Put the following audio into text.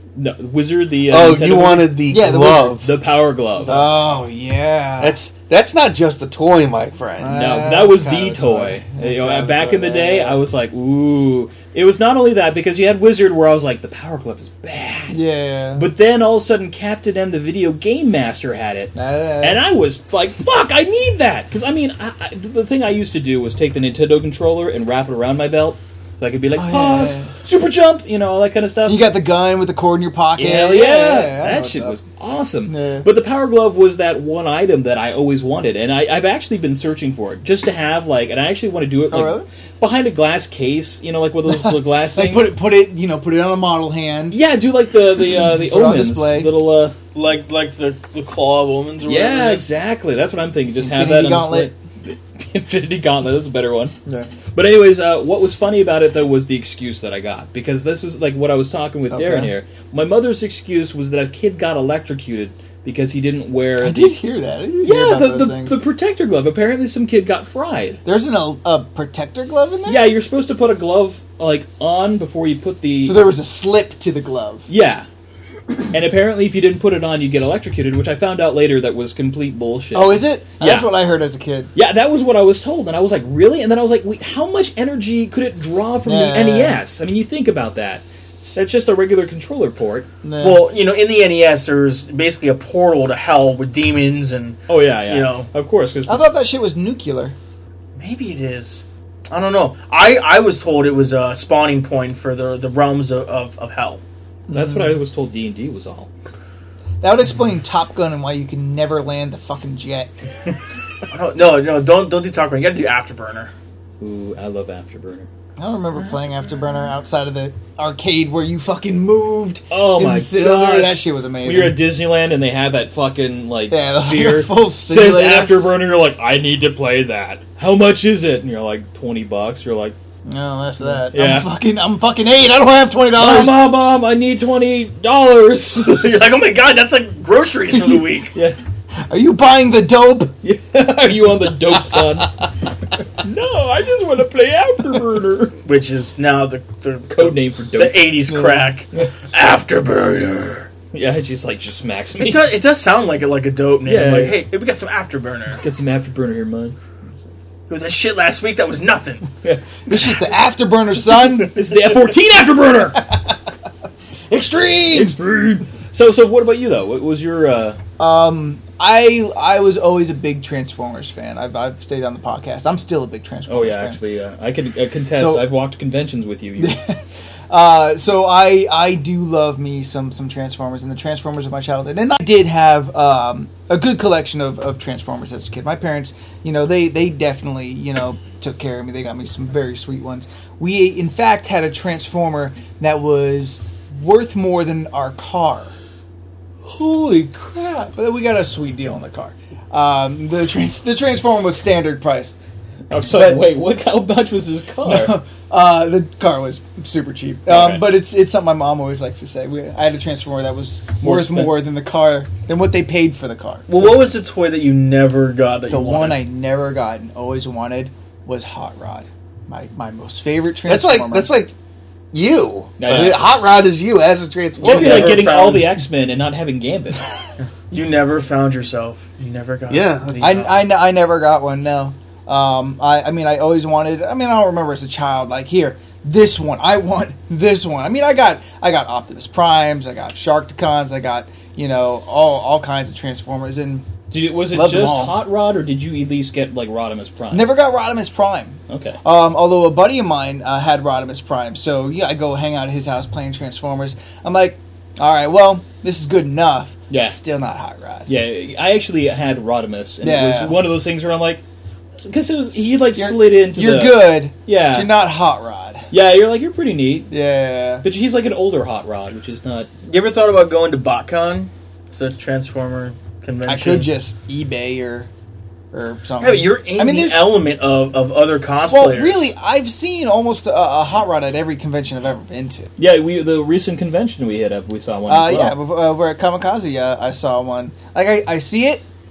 No, Wizard. The uh, Oh, Nintendo you movie. wanted the Yeah, the glove. the Power Glove. Oh yeah, that's that's not just a toy, my friend. no, that that's was kind the of a toy. toy. That's You know, kind of a back toy, in the yeah, day, yeah. I was like, ooh. It was not only that because you had Wizard, where I was like, the Power Glove is bad. yeah. But then all of a sudden, Captain M, the video game master, had it. Uh, And I was like, "Fuck, I need that!" Because I mean, I, I, the thing I used to do was take the Nintendo controller and wrap it around my belt, so I could be like, Oh, yeah, "Pause, yeah, yeah. super jump," you know, all that kind of stuff. you got the gun with the cord in your pocket. Hell yeah, I know that what's shit up. was awesome. Yeah. But the Power Glove was that one item that I always wanted, and I, I've actually been searching for it just to have like, and I actually want to do it Oh, like really? behind a glass case, you know, like with those little glass Like things. put it, put it, you know, put it on a model hand. yeah, do like the the uh, the Put it on omens display. little. Uh, Like like the the claw of woman's or whatever yeah, it is. exactly. That's what I'm thinking. Just have Infinity that on Gauntlet. display. Infinity Gauntlet. That's a better one. Yeah. But anyways, uh, what was funny about it though was the excuse that I got because this is like what I was talking with Okay. Darren here. My mother's excuse was that a kid got electrocuted because he didn't wear. I the- did hear that. I did hear Yeah, about the, those the, things. the protector glove. Apparently, some kid got fried. There's an, a, a protector glove in there. Yeah, you're supposed to put a glove like on before you put the. So there was a slip to the glove. yeah. And apparently, if you didn't put it on, you'd get electrocuted, which I found out later that was complete bullshit. Oh, is it? Yeah. That's what I heard as a kid. Yeah, that was what I was told, and I was like, really? And then I was like, wait, how much energy could it draw from Yeah. the NES? I mean, you think about that. That's just a regular controller port. Nah. Well, you know, in the NES, there's basically a portal to hell with demons, and Oh yeah, yeah. You know. of course, because I thought that shit was nuclear. maybe it is. I don't know. I, I was told it was a spawning point for the the realms of, of, of hell. that's what I Mm. was told. D and D was all. That would explain Top Gun and why you can never land the fucking jet. I don't- No, no, don't don't do talk. You got to do afterburner. Ooh, I love Afterburner. I don't remember playing Afterburner outside of the arcade where you fucking moved. Oh in the my cylinder. gosh. that shit was When amazing. you're at Disneyland and they have that fucking like Yeah, the sphere full says simulator. Afterburner, you're like, I need to play that. How much is it? And you're like, twenty bucks. You're like, no, after Oh, that, Yeah. I'm fucking, I'm fucking eight. I don't have twenty Mom, dollars. mom, mom, I need twenty dollars. You're like, oh my god, that's like groceries for the week. yeah. Are you buying the dope? Are you on the dope son? no, I just want to play Afterburner. Which is now the the Code name for dope. the '80s crack afterburner. Yeah, she's like just smacks me. It does, it does sound like a, like a dope name. Yeah, like, yeah. hey, we got some afterburner. Get some Afterburner here, man. With that shit last week, that was nothing. This is the Afterburner, son. This is the F14 Afterburner. Extreme. so, so what about you though? What was your? uh Um, I I was always a big Transformers fan. I've, I've stayed on the podcast. I'm still a big Oh Transformers yeah, fan. actually, uh, I can uh, contest. So- I've walked conventions with you. you Uh, so I I do love me some some Transformers and the Transformers of my childhood, and I did have um, a good collection of, of Transformers as a kid. My parents, you know, they they definitely you know took care of me. They got me some very sweet ones. We in fact had a Transformer that was worth more than our car. Holy Um, crap! But we got a sweet deal on the car. Um, the trans- the Transformer was standard price. I was like, But- wait, what? How much was his car? Uh, the car was super cheap, um, Okay. but it's it's something my mom always likes to say. We, I had a transformer that was More worth expen- more than the car than what they paid for the car. Well, what was the toy that you never got that The you one wanted? I never got and always wanted was Hot Rod, my my most favorite That's transformer. like that's like you. Yeah, I mean, yeah. Hot Rod is you as a transformer. That'd be like never getting found- all the X Men and not having Gambit. you never found yourself. You never got. Yeah, that's- I, I, n- I never got one. No, um, I I mean I always wanted. I mean I don't remember as a child. Like here, this one. I want this one. I mean I got I got Optimus Primes. I got Sharktacons. I got you know all all kinds of Transformers and Did you, was it Love them just all. Hot Rod, or did you at least get like Rodimus Prime? never got Rodimus Prime. Okay. Um, although a buddy of mine uh, had Rodimus Prime, so yeah, I go hang out at his house playing Transformers. I'm like, all right, well, this is good enough. Yeah. Still not Hot Rod. Yeah, I actually had Rodimus, and it Yeah. was one of those things where I'm like, because it was he like You're- slid into You're the- good. Yeah, But you're not Hot Rod. yeah, you're like you're pretty neat, Yeah. but he's like an older Hot Rod, which is not. You ever thought about going to BotCon? It's a Transformer convention. I could just eBay or or something. Yeah, but you're in I mean, the there's- element of, of other cosplayers. well, really, I've seen almost a, a Hot Rod at every convention I've ever been to. Yeah, we the recent convention we hit up, we saw one. Uh, as well. yeah, before, uh, over at Kamikaze, uh, I saw one. Like, I, I see it,